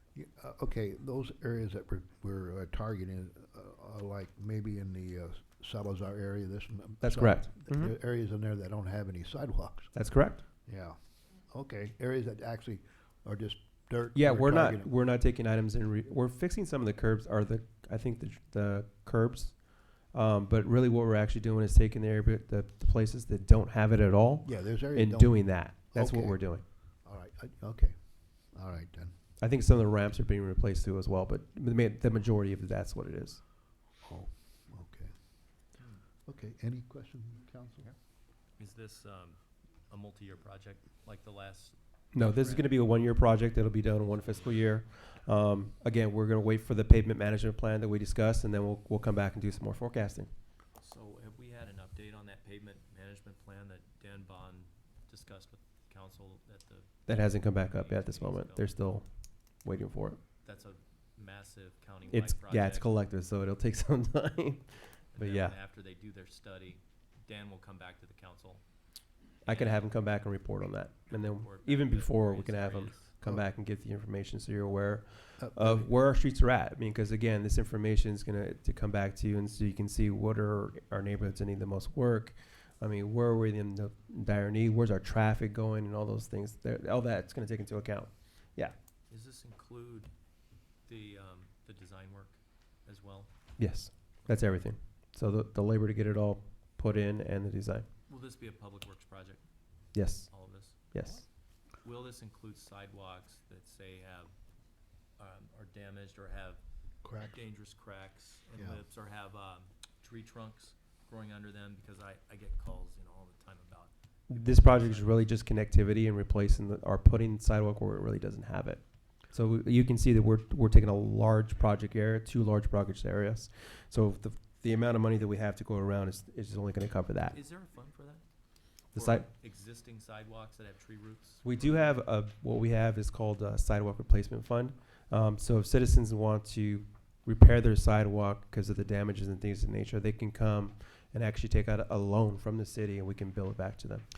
Yeah, uh, okay, those areas that we're, we're uh, targeting, uh, are like maybe in the uh, Salazar area, this. m- That's some- correct. th- Mhm. there are Areas in there that don't have any sidewalks. That's correct. Yeah, okay, areas that actually are just dirt. Yeah, we're not targeting. we're not taking items and re- we're fixing some of the curbs are the I think the the curbs, um, but really what we're actually doing is taking the area the, the places that don't have it at all Yeah, there's areas. and don't- doing that. That's what Okay. we're doing. All right, I- okay, all right then, I think some of the ramps are being replaced too as well, but the, ma- the majority of that's what it is. oh, okay. Okay, any questions, council? Is this, um, a multi-year project like the last? No, this is going to be a one-year project. It'll be done in one fiscal year. Um, again, we're going to wait for the pavement management plan that we discussed, and then we'll, we'll come back and do some more forecasting. So have we had an update on that pavement management plan that Dan Bond discussed with council at the, That hasn't come back up yet at this moment. They're still waiting for it. that's a massive countywide It's project? yeah, it's collective, so it'll take some time. And but then yeah. After they do their study, Dan will come back to the council. I can have them come back and report on that, and then Report back even the before we various can have them areas. come Oh. back and get the information, so you're aware Uh, of where our streets are at. I mean, because again, this information is going to come back to you, and so you can see what are our neighborhoods that need the most work. I mean, where are we in the dire need? Where's our traffic going, and all those things. There, all that's going to take into account. Does this include the, um, the design work as well? Yes, that's everything. So the, the labor to get it all put in and the design. Will this be a public works project, Yes, all of this? yes. Will this include sidewalks that say have, um, are damaged or have Crack, dangerous cracks and Yeah. lips or have, um, tree trunks growing under them? Because I, I get calls, you know, all the time about, This project is really just connectivity and replacing the, or putting sidewalk where it really doesn't have it. So we- you can see that we're, we're taking a large project area, two large project areas. So the, the amount of money that we have to go around is, is only gonna cover that. is there a fund for that? The For side- Existing sidewalks that have tree roots? We do have a, what we have is called a sidewalk replacement fund. Um, so if citizens want to repair their sidewalk because of the damages and things of nature, they can come and actually take out a loan from the city and we can bill it back to them.